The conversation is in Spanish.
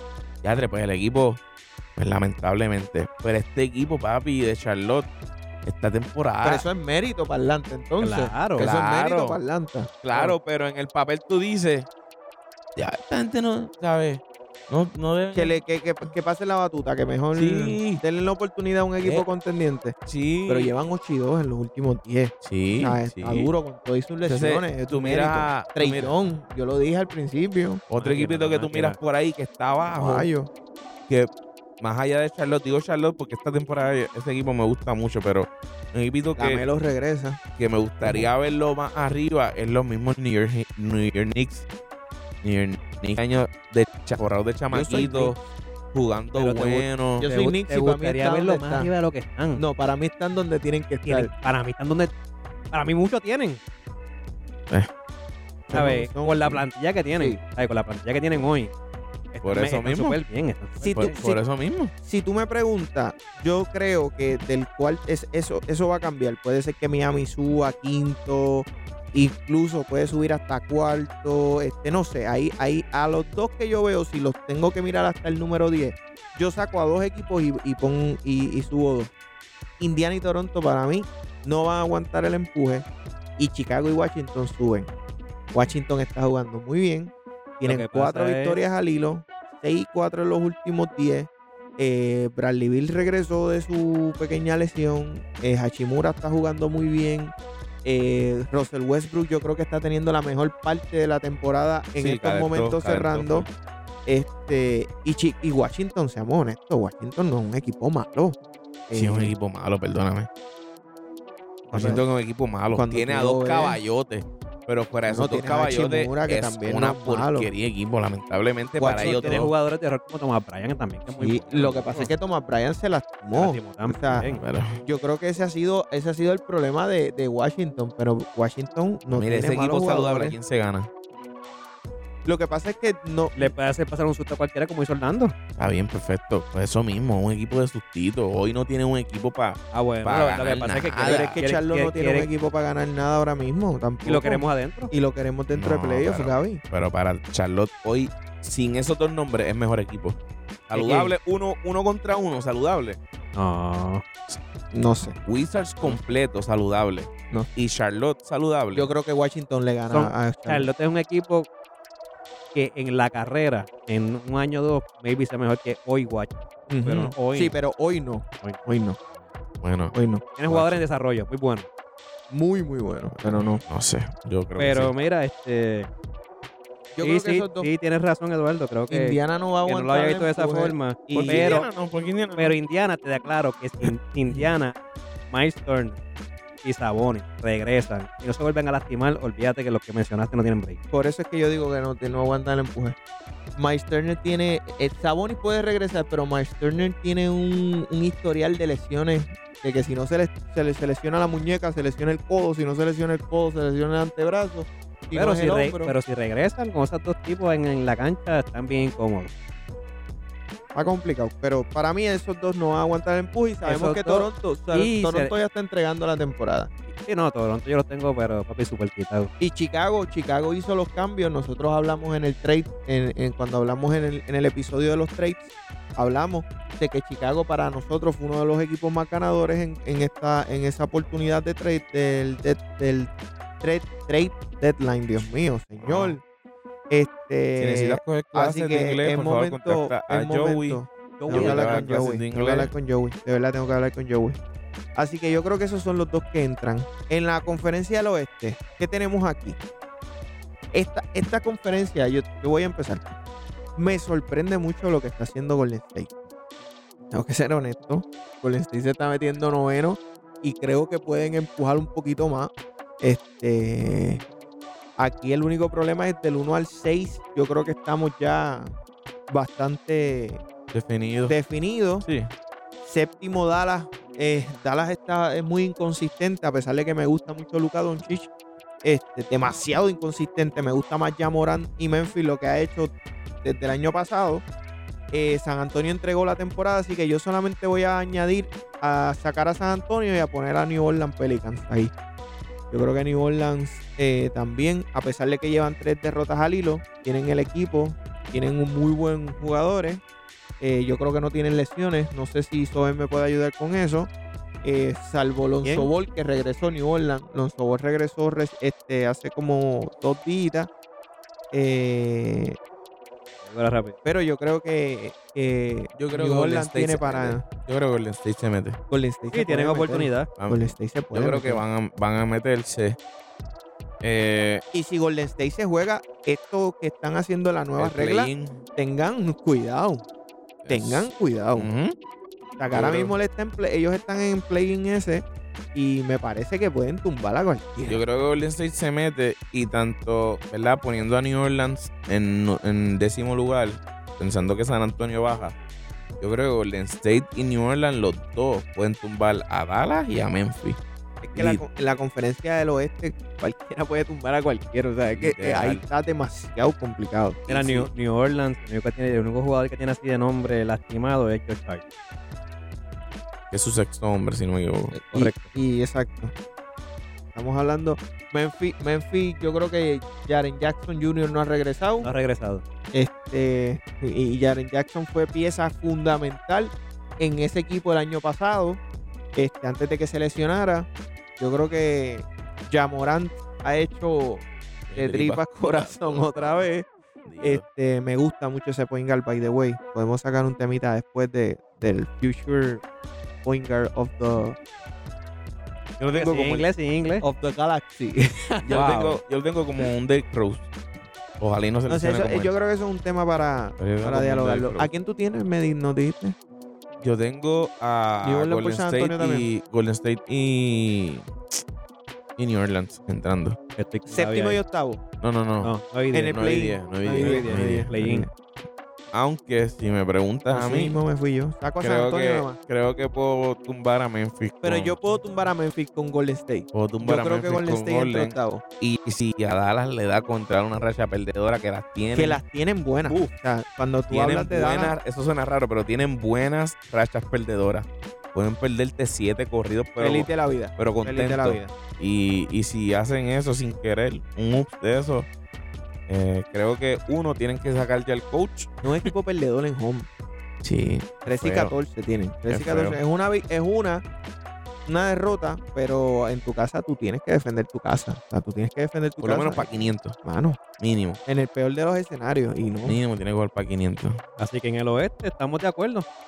ya pues el equipo, pues lamentablemente. Pero este equipo, papi, de Charlotte, esta temporada. Pero eso es mérito para Atlanta, entonces. Claro. Que Eso es mérito Ah. Claro. para Atlanta. Claro, pero en el papel tú dices, ya esta gente no, ¿sabes? No, no debe. Que, le, que, que, que pase la batuta, que mejor Sí. denle la oportunidad a un equipo Eh. contendiente. Sí. Pero llevan 8 y 2 en los últimos 10. Sí. O sea, sí. Está duro con todas sus Entonces, lesiones. es tú un mérito. miras- tú Trey miras- Young, yo lo dije al principio. Otro Máquina, equipito que tú máquina. miras por ahí que está abajo, Guayo. que más allá de Charlotte, digo Charlotte porque esta temporada ese equipo me gusta mucho, pero un equipito que, Camelo regresa. que me gustaría verlo más arriba es los mismos New York, New York Knicks. New York Knicks años de chacorrado de chamaquito, jugando Pero te gu- bueno. Yo Te soy gu- Knicks te y para mí gustaría está verlo donde más está. arriba de lo que están. No, para mí están donde tienen que estar. Tienen- para mí están donde. Para mí mucho tienen. Eh. ¿Sabes? Son- Con la plantilla que tienen. Sí. ¿Sabes? Con la plantilla que tienen hoy. Por eso mismo. Súper bien. están súper Sí, por, tú- por eso mismo. Si tú me preguntas, yo creo que del cual es, eso, eso va a cambiar. Puede ser que Miami suba quinto, incluso puede subir hasta cuarto. Este, no sé, ahí, ahí a los dos que yo veo, si los tengo que mirar hasta el número 10, yo saco a dos equipos y, y, pon- y, y subo dos. Indiana y Toronto para mí no van a aguantar el empuje. Y Chicago y Washington suben. Washington está jugando muy bien. Tienen que pasa cuatro es- victorias al hilo. 6 y 4 en los últimos 10. Eh, Bradley Bill regresó de su pequeña lesión. Eh, Hachimura está jugando muy bien. Eh, Russell Westbrook yo creo que está teniendo la mejor parte de la temporada en Sí, estos calentó, momentos calentó, cerrando. sí. Este, y, Chi- y Washington, seamos honestos, Washington no es un equipo malo. Sí, es un Eh, equipo malo, perdóname. pero- Me siento que es un equipo malo. Cuando tiene tú a lo dos ves- caballotes. Pero fuera de No, esos dos tienes a caballotes, Hachimura, que es también una no es malo. porquería de equipo, lamentablemente, para Watson ellos tiene Tiene dos. jugadores de error como Thomas Bryan también. Que es muy sí, bueno. lo que pasa es que Thomas Bryan se lastimó. Lástima también. o sea, Pero, Yo creo que ese ha sido, ese ha sido el problema de, de Washington, pero Washington no mira, tiene ese equipo malos saludable, jugadores. ¿quién se gana? Lo que pasa es que no, Le puede hacer pasar un susto a cualquiera como hizo Orlando. Está bien, perfecto. Pues eso mismo, un equipo de sustito. Hoy no tiene un equipo para. Ah, bueno. Para lo que ganar pasa es que nada. quiere- pero es que quiere- Charlo no quiere- tiene quiere- un equipo para ganar nada ahora mismo tampoco. Y lo queremos adentro. Y lo queremos dentro No, de playoffs, pero- Gaby. Pero para Charlotte, hoy, sin esos dos nombres, es mejor equipo. Saludable, uno, uno contra uno, saludable. No. No sé. Wizards completo, saludable. No. Y Charlotte, saludable. Yo creo que Washington le gana Son- a Charlotte. Charlotte es un equipo que en la carrera, en un año o dos, maybe sea mejor que hoy Watch. Ujú. pero hoy- Sí, pero hoy no. Hoy- Hoy no. Bueno, Hoy no. Tiene jugadores en desarrollo, muy bueno. Muy, muy bueno, pero no. no sé. Yo creo que Pero mira, este. Yo sí, creo que sí, esos dos. sí, tienes razón, Eduardo. Creo que, Indiana no va a que no aguantar. lo había visto de el esa empuje. forma. Y- pero, Indiana no, porque Indiana no. pero Indiana te da claro que sin sin Indiana, Miles Turner y Sabonis regresan y no se vuelven a lastimar, olvídate que los que mencionaste no tienen break. Por eso es que yo digo que no, que no aguantan el empuje. Miles Turner tiene. eh, Sabonis puede regresar, pero Miles Turner tiene un, un historial de lesiones. De que si no se le, se le- se lesiona la muñeca, se lesiona el codo. Si no se lesiona el codo, se lesiona el antebrazo. Si no Pero es si, el re- hombro. pero si regresan con esos dos tipos en, en la cancha, están bien cómodos. Está complicado. Pero para mí esos dos no van a aguantar el empuje. Y sabemos Esos que dos- Toronto, o sea, y se- Toronto ya está entregando la temporada. Sí, no, Toronto yo los tengo, pero papi, súper quitado. Y Chicago, Chicago hizo los cambios. Nosotros hablamos en el trade, en, en- cuando hablamos en el, en el episodio de los trades, hablamos de que Chicago para nosotros fue uno de los equipos más ganadores en, en esta, en esa oportunidad de trade, del, de- del trade, trade deadline. Dios mío, señor. Si Este, necesitas coger así clases de que inglés, es por momento, favor, contacta es a Joey. momento. Tengo Yo que Joey, hablar la con clase Joey. de Tengo que hablar inglés. con Joey. De verdad tengo que hablar con Joey. Así que yo creo que esos son los dos que entran. En la conferencia del oeste, ¿qué tenemos aquí? Esta, esta conferencia, yo, yo voy a empezar. me sorprende mucho lo que está haciendo Golden State. Tengo que ser honesto. Golden State se está metiendo noveno y creo que pueden empujar un poquito más. Este, aquí el único problema es del 1 al 6. Yo creo que estamos ya bastante Definido. definidos. sí. Séptimo Dallas. eh, Dallas está, es muy inconsistente, a pesar de que me gusta mucho Luka Doncic. Este, demasiado inconsistente. Me gusta más ya Morán y Memphis, lo que ha hecho desde el año pasado. Eh, San Antonio entregó la temporada, así que yo solamente voy a añadir a sacar a San Antonio y a poner a New Orleans Pelicans ahí. Yo creo que New Orleans eh, también, a pesar de que llevan tres derrotas al hilo, tienen el equipo, tienen un muy buen jugadores. Eh, yo creo que no tienen lesiones. No sé si Soben me puede ayudar con eso. Eh, salvo Lonzo ¿Quién? Ball, que regresó a New Orleans. Lonzo Ball regresó res- este, hace como dos días. Eh, Ahora rápido. pero yo creo que, que Yo creo New que Golden Orleans State tiene se para Yo creo que Golden State se mete. Golden State. Sí, se tienen puede meter. oportunidad. Golden State se Yo puede creo que meter. van a, van a meterse. Eh, Y si Golden State se juega, esto que están haciendo la nueva el regla, play-in tengan cuidado. es- Tengan cuidado. Ujú. O sea, que ahora Yo creo- mismo le está en play- ellos están en play-in ese y me parece que pueden tumbar a cualquiera. Yo creo que Golden State se mete y tanto, ¿verdad? Poniendo a New Orleans en, en décimo lugar, pensando que San Antonio baja. Yo creo que Golden State y New Orleans, los dos, pueden tumbar a Dallas y a Memphis. es que la, y- con- la conferencia del oeste, cualquiera puede tumbar a cualquiera. O sea, es que eh, Literal. ahí está demasiado complicado. Era New, New Orleans, el único, que tiene- el único jugador que tiene así de nombre lastimado es George Hart. Que es su sexto hombre, si no me equivoco. Y- Y, exacto. Estamos hablando. Memphis, Memphis, yo creo que Jaren Jackson Jr. no ha regresado. No ha regresado. Este, y y Jaren Jackson fue pieza fundamental en ese equipo el año pasado, este, antes de que se lesionara. Yo creo que Jamorant ha hecho eh, de tripas corazón otra vez. Este, me gusta mucho ese point guard, by the way. Podemos sacar un temita después de, del Future Point Guard of the, Yo lo tengo Sin como inglés, sin inglés. of the Galaxy. eh, Yo, lo Wow. tengo, yo lo tengo como un Derrick Rose. Ojalá y no se No sé, lesione eso- eh, como yo él. creo que eso es un tema para, Pero para yo tengo como un Derrick dialogarlo. Rose. ¿A quién tú tienes, Medi? ¿No dijiste? Yo tengo a New Orleans por Golden, San State Antonio y, Golden State y y New Orleans entrando. Estoy con Séptimo Gaby y ahí. octavo. No, no, no. No, no hay en idea. el no hay No, play-in. idea, no hay No hay idea, idea, no hay no hay idea. play-in. Aunque si me preguntas a Así mí, mismo me fui yo. Saco a Pues San creo Antonio que, nomás. creo que puedo tumbar a Memphis. Pero con- yo puedo tumbar a Memphis con Golden State. puedo Yo tumbar creo a que Memphis Golden con State entra Golden. octavo. Y si a Dallas le da contra una racha perdedora que las tiene. Que las tienen buenas. Uf. o sea, cuando tú tienen hablas de buenas, Dallas, eso suena raro, pero tienen buenas rachas perdedoras. Pueden perderte siete corridos, pero, feliz de la vida. pero Feliz de la contentos. vida. Y, y si hacen eso sin querer, un ups de eso, eh, creo que uno tienen que sacar ya al coach. No es equipo perdedor en home. Sí. 13 y Feo. 14 tienen. 13 y Es feo. 14. Es una, vi- es una, una derrota, pero en tu casa tú tienes que defender tu casa. O sea, tú tienes que defender tu Por lo casa. menos para 500, Mano, mínimo. en el peor de los escenarios. Y no, Mínimo tiene que jugar para 500. Así que en el oeste estamos de acuerdo.